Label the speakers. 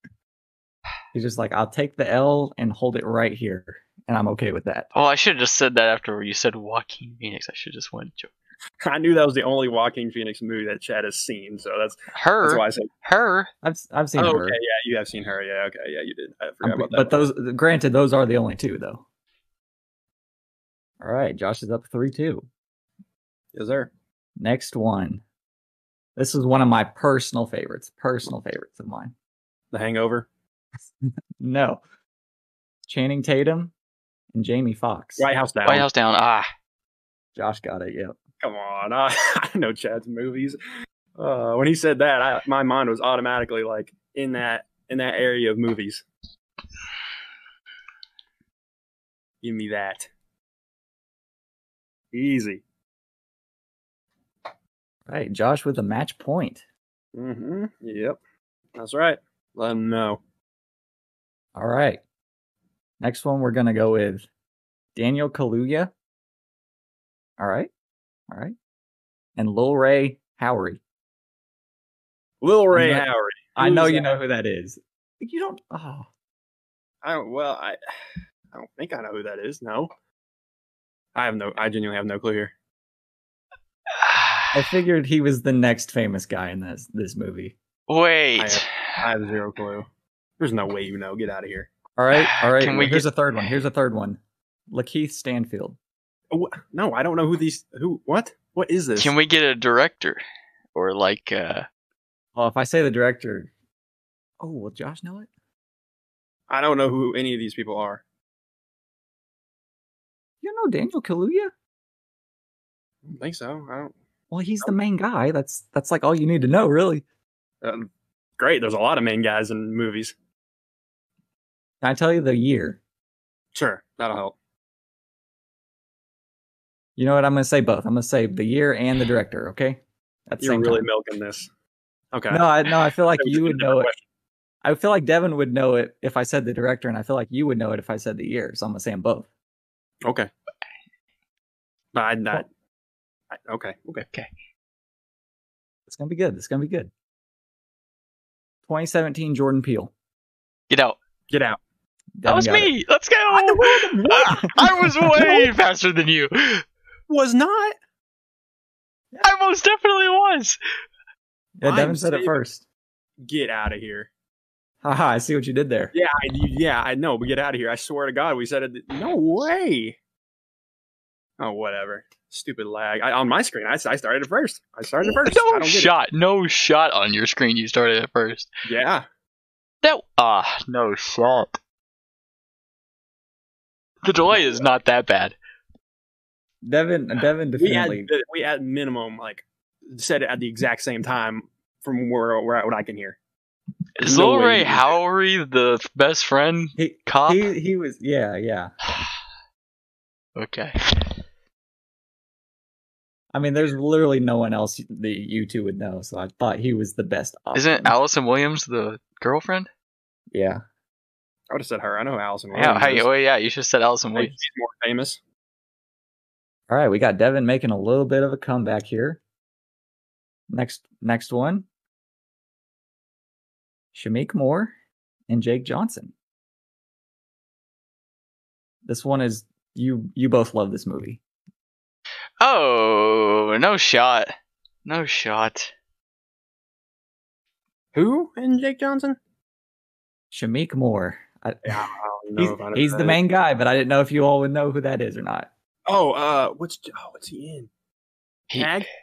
Speaker 1: he's just like, I'll take the L and hold it right here, and I'm okay with that.
Speaker 2: Oh, I should have just said that after you said Joaquin Phoenix. I should just went Joker.
Speaker 3: I knew that was the only Joaquin Phoenix movie that Chad has seen, so that's that's
Speaker 2: Her,
Speaker 3: why I said.
Speaker 2: her.
Speaker 1: I've s- I've seen
Speaker 3: Oh,
Speaker 1: her,
Speaker 3: okay, yeah, you have seen her. Yeah, okay, yeah, you did. I
Speaker 1: I'm
Speaker 3: forgot
Speaker 1: pre-
Speaker 3: about that.
Speaker 1: but
Speaker 3: one.
Speaker 1: those, granted, those are the only two though. All right, Josh is up three two.
Speaker 3: yes, sir.
Speaker 1: Next one. This is one of my personal favorites. Personal favorites of mine.
Speaker 3: The Hangover.
Speaker 1: No, Channing Tatum and Jamie Foxx.
Speaker 3: White House Down.
Speaker 2: White House Down. Ah,
Speaker 1: Josh got it. Yep.
Speaker 3: Come on, I, I know Chad's movies. Uh, when he said that, I, my mind was automatically like in that in that area of movies. Give me that. Easy.
Speaker 1: Right, Josh with a match point.
Speaker 3: Mm-hmm. Yep. That's right. Let him know.
Speaker 1: All right. Next one we're gonna go with Daniel Kaluuya. All right. All right. And Lil Ray Howery.
Speaker 3: Lil Ray
Speaker 1: not-
Speaker 3: Howery.
Speaker 1: I
Speaker 3: Who's
Speaker 1: know you
Speaker 3: that?
Speaker 1: know who that is. You don't oh
Speaker 3: I don't. Well, I. I don't think I know who that is. No. I have no. I genuinely have no clue here.
Speaker 1: I figured he was the next famous guy in this this movie.
Speaker 2: Wait.
Speaker 3: I have zero clue. There's no way you know. Get out of here.
Speaker 1: All right, all right.
Speaker 2: Can
Speaker 1: Can
Speaker 2: we
Speaker 1: we here's a third one. Here's a third one. Lakeith Stanfield.
Speaker 3: Wh- No, I don't know who these. Who? What? What is this?
Speaker 2: Can we get a director or like uh
Speaker 1: Well, Oh, if I say the director, oh, will Josh know it?
Speaker 3: I don't know who any of these people are.
Speaker 1: You know Daniel Kaluuya?
Speaker 3: I don't think so. I don't.
Speaker 1: Well, he's the main guy. That's that's like all you need to know, really.
Speaker 3: Um, great. There's a lot of main guys in movies.
Speaker 1: Can I tell you the year?
Speaker 3: Sure, that'll help.
Speaker 1: You know what? I'm going to say both. I'm going to say the year and the director. Okay. At the
Speaker 3: You're
Speaker 1: same
Speaker 3: really
Speaker 1: time.
Speaker 3: milking this. Okay.
Speaker 1: No, I, no. I feel like
Speaker 3: That was a
Speaker 1: you would
Speaker 3: different
Speaker 1: know it.
Speaker 3: question.
Speaker 1: I feel like Devin would know it if I said the director, and I feel like you would know it if I said the year. So I'm going to say 'em both.
Speaker 3: Okay. But I, I, I, okay. Okay.
Speaker 1: It's going to be good. It's going to be good. 2017 Jordan Peele.
Speaker 2: get out?
Speaker 3: Get out.
Speaker 2: That
Speaker 1: Devin
Speaker 2: was
Speaker 1: got it.
Speaker 2: me. Let's go.
Speaker 1: I know it.
Speaker 2: I, I was way faster than you.
Speaker 3: Was not.
Speaker 2: I most definitely was.
Speaker 1: Yeah,
Speaker 3: I'm
Speaker 1: Devin said it
Speaker 3: saving-
Speaker 1: first.
Speaker 3: Get out of here.
Speaker 1: Haha, I see what you did there.
Speaker 3: Yeah. I, you- yeah. I know. But get out of here. I swear to God, we said it. No way. Oh, whatever. Stupid lag. I, on my screen, I, I started it first. I started it first. I
Speaker 2: No
Speaker 3: don't get it.
Speaker 2: shot. No shot on your screen. You started it first.
Speaker 3: Yeah.
Speaker 2: That ah, no shot. The delay is not that bad.
Speaker 1: Devin, Devin
Speaker 3: we at,
Speaker 1: definitely.
Speaker 3: we at minimum like said it at the exact same time from where where what I can hear.
Speaker 2: Is
Speaker 3: No
Speaker 2: Lil
Speaker 3: way.
Speaker 2: Ray Howery the best friend
Speaker 1: He,
Speaker 2: cop?
Speaker 1: he he was yeah yeah.
Speaker 2: okay.
Speaker 1: I mean, there's literally no one else that you two would know, so I thought he was the best. Option.
Speaker 2: Isn't Allison Williams the girlfriend?
Speaker 1: Yeah,
Speaker 3: I would have said her. I know who Allison.
Speaker 2: Yeah.
Speaker 3: Williams
Speaker 2: Hey,
Speaker 3: is.
Speaker 2: oh yeah, you should have said
Speaker 3: I
Speaker 2: Allison
Speaker 3: think
Speaker 2: Williams.
Speaker 3: she's more famous.
Speaker 1: All right, we got Devin making a little bit of a comeback here. Next next one. Shamik Moore and Jake Johnson. This one is you you both love this movie.
Speaker 2: Oh, no shot. No shot.
Speaker 3: Who and Jake Johnson?
Speaker 1: Shamik Moore. I,
Speaker 3: Yeah, I don't know
Speaker 1: he's
Speaker 3: if I know
Speaker 1: he's
Speaker 3: who
Speaker 1: the
Speaker 3: that is.
Speaker 1: main guy, but I didn't know if you all would know who that is or not.
Speaker 3: Oh, uh, what's oh, what's he in?
Speaker 2: He-
Speaker 3: Tag?